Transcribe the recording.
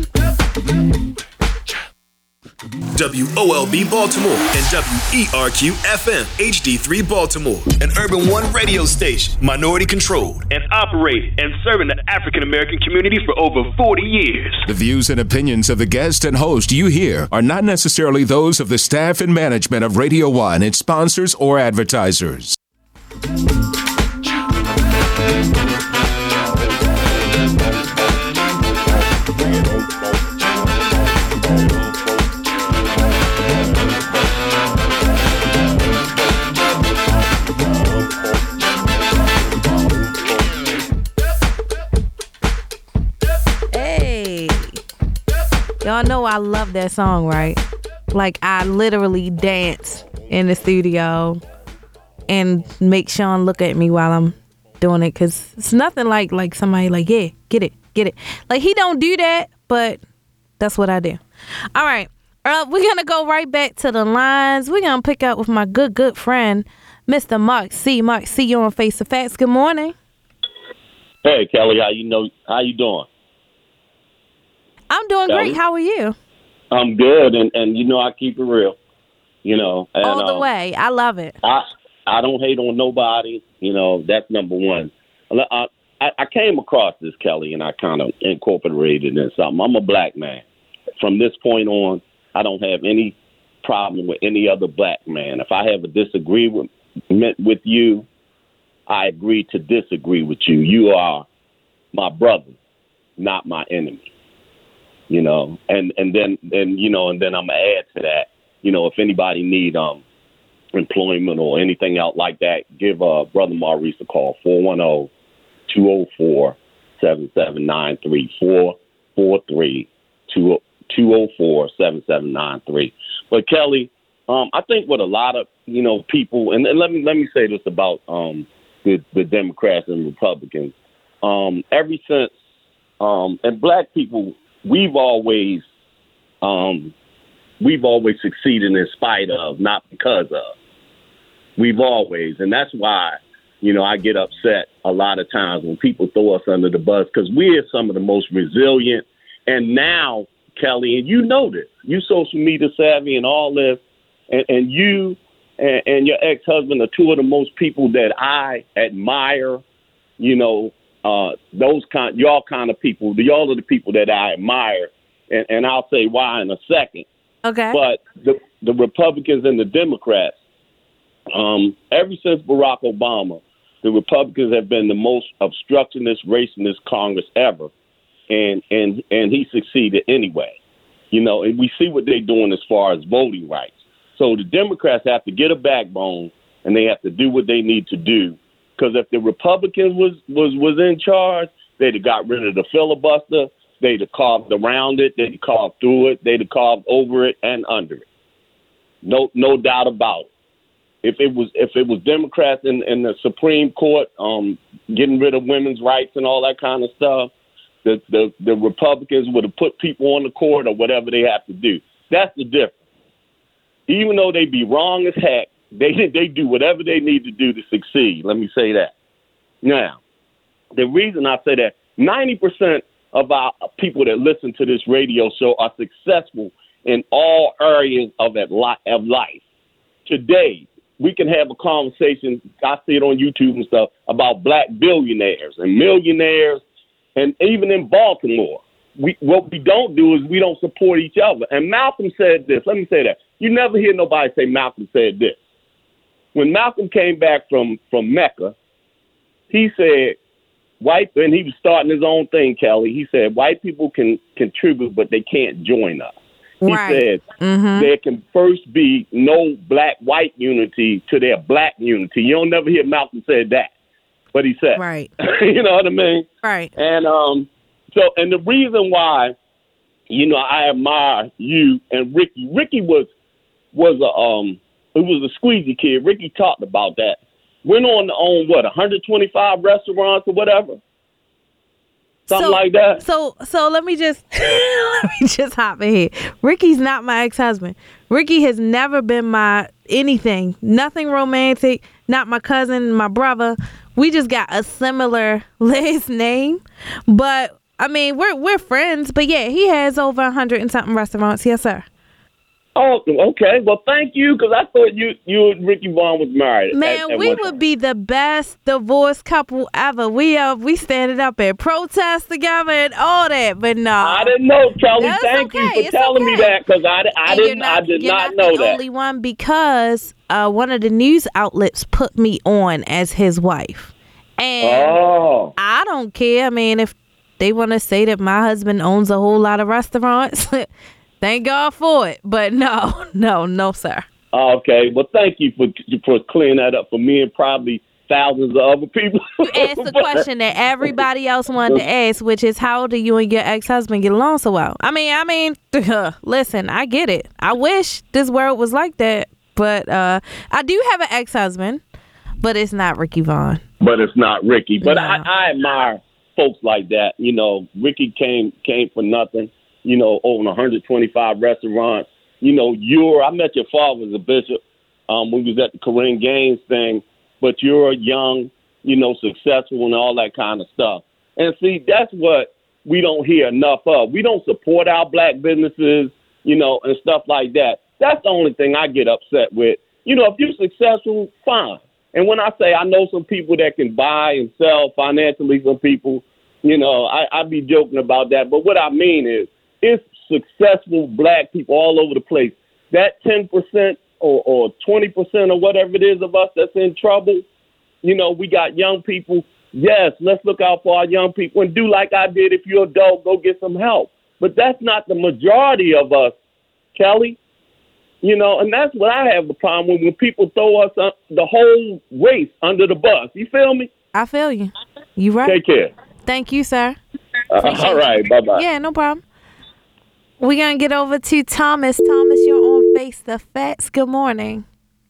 WOLB Baltimore and WERQ FM HD3 Baltimore, an Urban One radio station, minority controlled. and operated and serving the African American community for over 40 years. The views and opinions of the guest and host you hear are not necessarily those of the staff and management of Radio 1, its sponsors, or advertisers. I love that song, right? Like I literally dance in the studio and make Sean look at me while I'm doing it cuz it's nothing like like somebody like, "Yeah, get it. Get it." Like he don't do that, but that's what I do. All right. Uh, we're to go right back to the lines. We're to pick up with my good good friend, Mr. Mark C. Mark C. You on Face the Facts. Good morning. Hey Kelly, how you know how you doing? I'm doing great. How are you? I'm good, and and you know I keep it real. You know, and, All the um, way. I love it. I I don't hate on nobody. You know, that's number one. I, I, I came across this Kelly, and I kind of incorporated it in something. I'm a black man. From this point on, I don't have any problem with any other black man. If I have a disagreement with you, I agree to disagree with you. You are my brother, not my enemy. You know, and and then and you know, and then I'm gonna add to that. You know, if anybody need um employment or anything out like that, give uh brother Maurice a call 410 204 7793 443 204 7793. But Kelly, um, I think what a lot of you know people, and, and let me let me say this about um the the Democrats and Republicans. Um, ever since um, and black people, we've always um, we've always succeeded in spite of, not because of. We've always, and that's why you know I get upset a lot of times when people throw us under the bus because we are some of the most resilient. And now, Kelly, and you know this, you social media savvy and all this, and, and you and, and your ex husband are two of the most people that I admire. You know, uh, those kind, y'all kind of people, y'all are the people that I admire, and, and I'll say why in a second. Okay. But the the Republicans and the Democrats, um, ever since Barack Obama, the Republicans have been the most obstructionist, racist Congress ever, and and and he succeeded anyway. You know, and we see what they're doing as far as voting rights. So the Democrats have to get a backbone, and they have to do what they need to do. Because if the Republicans was was was in charge, they'd have got rid of the filibuster. They'd have carved around it. They'd have carved through it. They'd have carved over it and under it. No, no doubt about it. if it was if it was Democrats in, in the Supreme Court, um, getting rid of women's rights and all that kind of stuff, the the, the Republicans would have put people on the court or whatever they have to do. That's the difference. Even though they be wrong as heck, they they do whatever they need to do to succeed. Let me say that. Now, the reason I say that ninety percent of our people that listen to this radio show are successful in all areas of of life. Today, we can have a conversation. I see it on YouTube and stuff about black billionaires and millionaires, and even in Baltimore. We, what we don't do is we don't support each other. And Malcolm said this. Let me say that. You never hear nobody say Malcolm said this. When Malcolm came back from from Mecca, he said white and he was starting his own thing, Kelly. He said white people can contribute, but they can't join us. He Right. said there can first be no black white unity to their black unity. You don't never hear Malcolm say that. But he said. Right. you know what I mean? Right. And um so and the reason why, you know, I admire you and Ricky. Ricky was was a um he was a squeegee kid. Ricky talked about that. Went on to own what, 125 restaurants or whatever? Something so, like that. So so let me just let me just hop in here. Ricky's not my ex husband. Ricky has never been my anything. Nothing romantic. Not my cousin, my brother. We just got a similar last name. But I mean we're we're friends. But yeah, he has over a hundred and something restaurants. Yes, sir. Oh, okay. Well, thank you, because I thought you you and Ricky Vaughn was married. Man, at we one would be the best divorced couple ever. We uh we standing up at protest together and all that, but no. I didn't know, Kelly. That's Thank you for it's telling me that, because I, I And didn't I did you're not, not know the that. only one because uh, one of the news outlets put me on as his wife, and Oh. I don't care. I mean, if they want to say that my husband owns a whole lot of restaurants, thank God for it. But no, no, no, sir. Okay. Well, thank you for for clearing that up for me and probably thousands of other people. You asked the question that everybody else wanted to ask, which is how do you and your ex husband get along so well? I mean, I mean, listen, I get it. I wish this world was like that, but uh, I do have an ex husband, but it's not Ricky Vaughn. but it's not Ricky. But No. I, I admire folks like that. You know, Ricky came came for nothing. You know, own 125 restaurants. You know, you're. I met your father as a bishop um, when we was at the Korean Games thing. But you're young, you know, successful and all that kind of stuff. And see, that's what we don't hear enough of. We don't support our black businesses, you know, and stuff like that. That's the only thing I get upset with. You know, if you're successful, fine. And when I say I know some people that can buy and sell financially, some people, you know, I, I be joking about that. But what I mean is, it's successful black people all over the place. That 10% or, or 20% or whatever it is of us that's in trouble, you know, we got young people. Yes, let's look out for our young people and do like I did. If you're adult, go get some help. But that's not the majority of us, Kelly. You know, and that's what I have a problem with when people throw us uh, the whole race under the bus. You feel me? I feel you. You right. Take care. Thank you, sir. Uh, all right. Bye bye. Yeah, no problem. We're going to get over to Thomas. Thomas, you're on Face the Facts. Good morning.